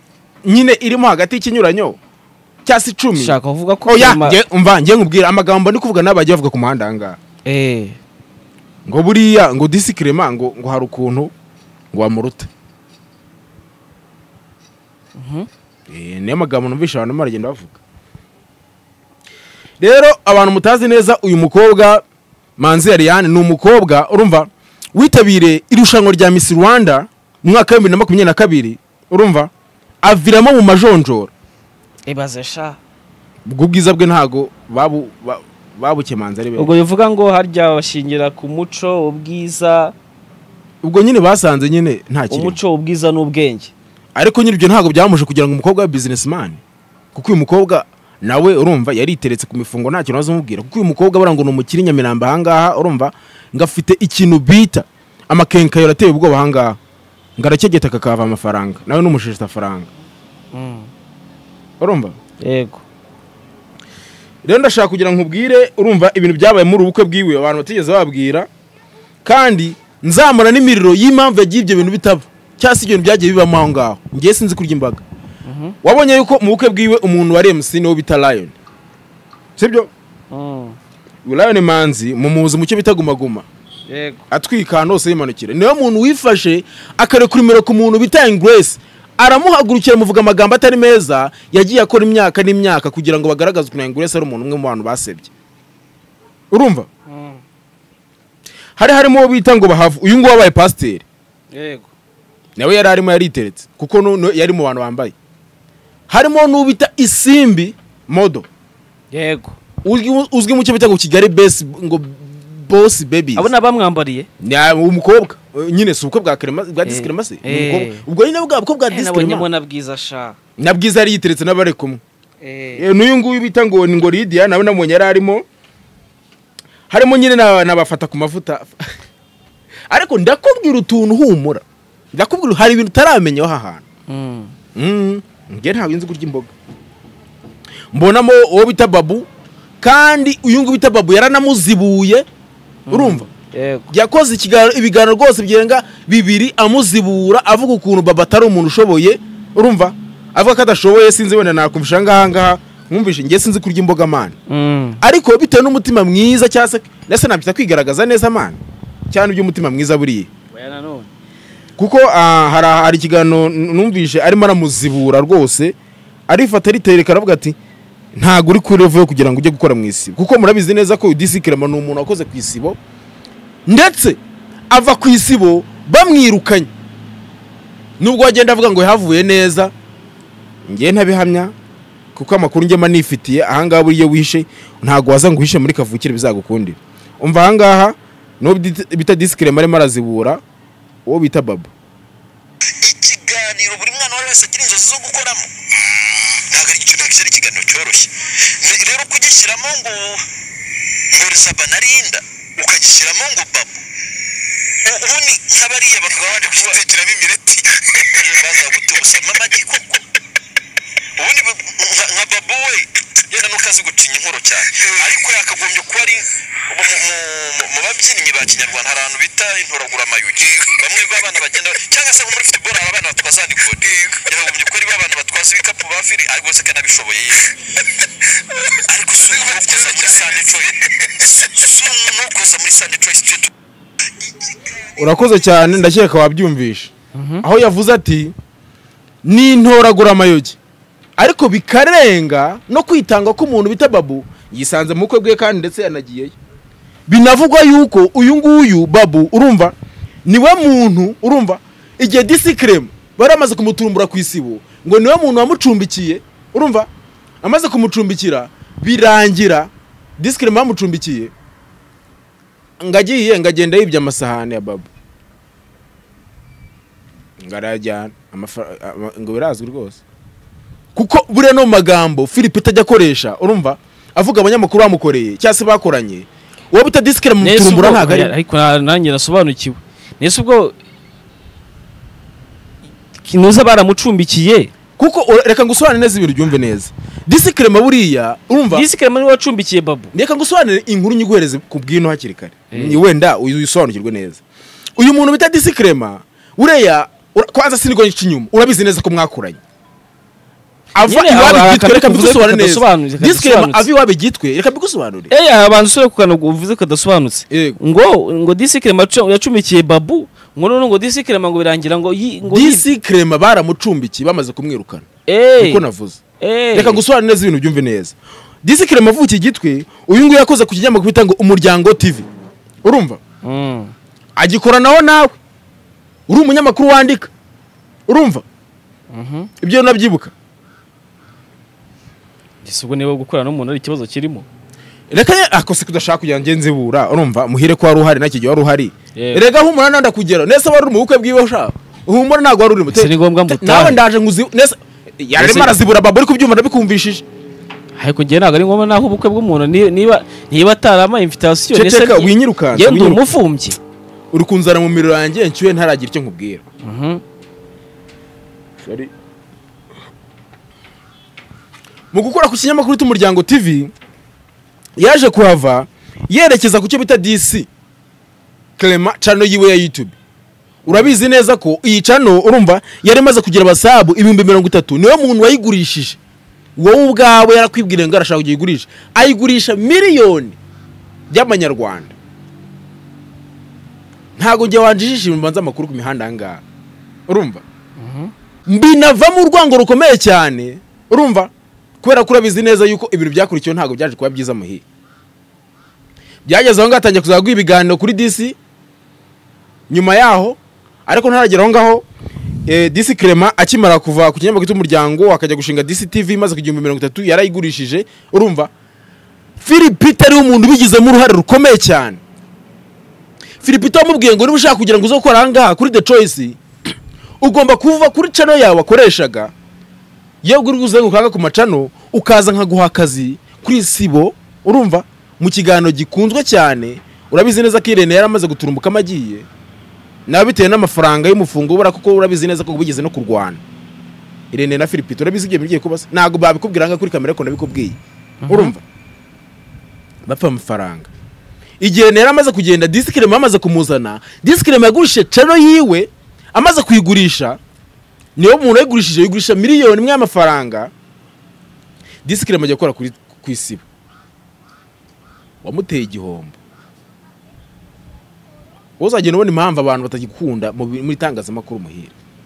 nyine irimo hagati y'ikinyuranyo cyangwa se icumi oya umva ngiye nkubwira amagambo ndi kuvuga n'abagiye bavuga ku muhanda ahangaha Eh, ngo buriya ngo disikirema ngo ngo hari ukuntu ngo wamuruta Eh, niyo magambo numvisha abantu baragenda bavuga. Rero abantu mutazi neza uyu mukobwa manzi Ariane ni umukobwa urumva witabiriye irushanwa rya Miss Rwanda mu mwaka wa bibiri na makumyabiri na kabiri urumva aviramo mu majonjora. Ibaze sha. Ubwo ubwiza bwe ntago babukemanze ari benshi. ubwo bivuga ngo harya bashingira ku muco ubwiza ubwo nyine basanze nyine nta kirimo umuco ubwiza n'ubwenge. Ariko nyine ibyo ntabwo byamuje kugira ngo umukobwa abe businessman. Kuko uyu mukobwa nawe urumva yariteretse ku mifungo nta kintu bazamubwira kuko uyu mukobwa bara ngo ni umukiri nyamirambo ahangaha urumva ngo afite ikintu bita amakenkayori ateye ubwoba ahangaha. Ngo arakegeta kakava amafaranga. Nawe ni umushishitafaranga urumva? Yego. Rero ndashaka kugira ngo nkubwire urumva ibintu byabaye muri ubu bukwe bwiwe abantu batigeze babwira kandi nzamura n'imiriro y'impamvu yagiye ibyo bintu bitaba. Cyangwa se ibyo bintu byagiye bibamo aho ngaho. Ngiye sinzi kurya imbaga. Wabonye yuko mu bukwe bwiwe umuntu wari MC niwo bita Lion. Sibyo uyu Lion Manzi mu cyo bita Guma Guma yego. Atwika ahantu hose yimanukira ni we muntu wifashe akarekura imero ku muntu bita Grace aramuhagurukira amuvuga amagambo atari meza yagiye akora imyaka n'imyaka kugira ngo bagaragaze ukuntu Grace ari umuntu umwe mu bantu basebye. Urumva? Hari harimo uwo bita ngo bahavu uyu nguyu wabaye pasiteri yego. Nawe yari arimo yariteretse kuko yari mu bantu bambaye. Harimo n'ubita isimbi modo. Yego. Uzwi mu cyo bita ngo kigali besi ngo bosi bebies abo ni abamwambariye ni umukobwa nyine si ubukwe bwa bwa Eh, eh. ubwo nyine bwa bukwe bwa nabonye diskrema mbona bwiza sha. Na bwiza yari yiteretse n'abari kumwe. Eh, Eh, n'uyu nguyu bita ngo ni ngo Lydia nawe namubonye yari arimo. Harimo nyine na- n'abafata ku mavuta. Ariko ndakubwira utuntu humura. Ndakubwira hari ibintu utaramenyaho aha hantu. Mm. Mm, njye ntabwo nzi kurya imboga. Mbonamo uwo bita babu kandi uyu nguyu bita babu yaranamuzibuye. Urumva? Yakoze ibiganiro rwose byirenga bibiri amuzibura avuga ukuntu baba atari umuntu ushoboye urumva? Avuga ko adashoboye sinzi wenda nakumvisha ngaha ngaha mwumvishe ngiye sinzi kurya imboga mani Mm. ariko bitewe n'umutima mwiza cyangwa se ndetse nabyita kwigaragaza neza mani cyane iby'umutima mwiza buriya kuko ah, hari ikiganiro numvishe arimo aramuzibura rwose arifata ritereka aravuga ati ntabwo uri kuri yo kugira ngo ujye gukora mu isibo. Kuko murabizi neza ko Disi Clement ni umuntu wakoze ku isibo ndetse ava ku isibo bamwirukanye. Nubwo wagenda avuga ngo yahavuye neza ngiye ntabihamya kuko amakuru njyema nifitiye ahangaha buriya wihishe ntabwo waza ngo uhishe muri kavukire bizagukundira umva ahangaha n'uwo bita- bita Disi Clement arimo arazibura uwo bita baba. Ikiganiro buri mwana wari wese agira inzozi zo gukoramo. Ntabwo ari ikiganiro cyoroshye. Rero kugishyiramo ngo ngo risaba na rinda ukagishyiramo ngo babu ubundi nk'abariya bakaba baje kubatekeramo imireti. Baza gutubusamo amagi koko ubundi bu- nka nka babu we. Yenda nuko azi gucinya inkoro cyane. Ariko yakagombye kuba ari mu- babyinnyi ba kinyarwanda. Hari ahantu bita intoraguramayugi bamwe b'abana bagenda cyangwa se muri futuboro hari abana batwaza handibodi yakagombye kuba ari ba bana batwaza ibikapu ba firi ariko se kanabishoboye yewe. Ariko si umuntu ukoza muri sande coyi si umuntu ukoza muri sande coyi street urakoze cyane ndakeka wabyumvishe. Aho yavuze ati n'intoragura amayogi ariko bikarenga no kwitanga k'umuntu bita babu yisanze mu bukwe bwe kandi ndetse yanagiyeyo. Binavugwa yuko uyu nguyu babu urumva? Niwe muntu urumva? Igihe disikiremu bari bamaze kumutumbura ku isibo ngo ni we muntu wamucumbikiye urumva? Amaze kumucumbikira birangira disikiremu bamucumbikiye. Ngo agiye ngo agenda yibye amasahani ya babu. Ngo arayajyana ngo birazwi rwose. Kuko buriya no magambo philip itajya akoresha urumva? Avuga abanyamakuru bamukoreye cyangwa se bakoranye uwo bita disikire mu turumbura ntabwo ari ariko na- nanjye nasobanukiwe. Nese ubwo kinuza baramucumbikiye kuko reka ngusobanure neza ibintu byumve neza. Disikire buriya urumva? Disikare muri wacumbikiye babu. Reka ngusobanure inkuru nyiguhereze ku bwino hakiri kare. Eh. Wenda uyisobanukirwe neza. Uyu muntu bita disikirema uriya kwanza nyica inyuma urabizi neza ko mwakuranye ava aba- igitwe reka mbigusobanure neza kadasobanutse, disikirema kadasobanutse. ava iwabo igitwe reka mbigusobanure eya abantu usore kukana uvuze ko adasobanutse. Yego. ngo ngo disikare yacumbikiye babu ngo none ngo disikare ngo birangira ngo disikirema baramucumbikiye bamaze kumwirukana. Eh, niko navuze. Eh. reka ngusobanure neza ibintu byumve neza. Disikirema avukiye igitwe uyu nguyu yakoze ku kinyamakuru bita ngo umuryango tv urumva? Mm. agikoranaho nawe. Uri umunyamakuru wandika. Urumva? Mhm. ibyo nabyibuka. Ese ubwo niba gukorana n'umuntu ari ikibazo kirimo. Reka akose kudashaka kugira ngo ngenze bura urumva? Muhire ko wari uhari na cyo gihe wari uhari. Rega humura nanda kugera nese wari uri mu bukwe bwiwe ushaka humura ntabwo wari urimo. Ese ni ngombwa ngo nawe ndaje nguzi nese yarimo arazibura babo uri kubyumva ndabikumvishije. Ariko njye ntabwo ari ngombwa naho ubukwe bw'umuntu ni- niba niba atarama invitation ceceka winyirukansa ngende winyiruka- umufumbyi. Uri kunzana mu miriro yanjye nshyuye ntaragira icyo nkubwira. Mhm. Mu gukora ku kinyamakuru cy'umuryango tv yaje kuhava yerekeza ku cyo bita dc clement cano yiwe ya youtube. Urabizi neza ko iyi cano urumva yari imaze kugira abasabu ibihumbi mirongo itatu. Niwe muntu wayigurishije. Wowe ubwawe yarakwibwiriye ngo arashaka kugira igurisha ayigurisha miliyoni by'amanyarwanda ntabwo njye wanjijisha mbanza amakuru ku mihanda ahangaha urumva? Mbinavamo urwango rukomeye cyane. Urumva? Kubera ko urabizi neza yuko ibintu byakurikiyeho ntabwo byaje kuba byiza muhiye byageze aho ngaho atangiye kuzaguha ibiganiro kuri disi nyuma yaho ariko ntaragera aho ngaho eh, disi Clement akimara kuva ku kinyamakuru cy'umuryango akajya gushinga disi tv imaze ku gihumbi mirongo itatu yarayigurishije urumva? Philipite ari we umuntu ubigizemo uruhare rukomeye cyane. Philipite wamubwiye ngo niba ushaka kugira ngo uze gukora ahangaha kuri the choice ugomba kuva kuri cano yawe wakoreshaga yewe uri kuzenguruka ku macano ukaza nkaguha akazi kuri sibo urumva? Mu kiganiro gikunzwe cyane urabizi neza ko irene yari amaze guturumbuka amagiye nawe bitewe n'amafaranga y'umufungo ubura kuko urabizi neza ko bigeze no kurwana. Irene na philipite urabizi ibyo bigiye kuba ntabwo babikubwira nga kuri kamera ariko nabikubwiye. Urumva? Bapfa amafaranga. Igihe yari amaze kugenda disikirema amaze kumuzana disikirema yagurishije cano yiwe amaze kuyigurisha niyo umuntu yayigurishije yigurisha miliyoni imwe y'amafaranga disikirema ajya gukora ku isibo wamuteye igihombo. Uzagenda ubona impamvu abantu batagikunda mu muri itangazamakuru muhira.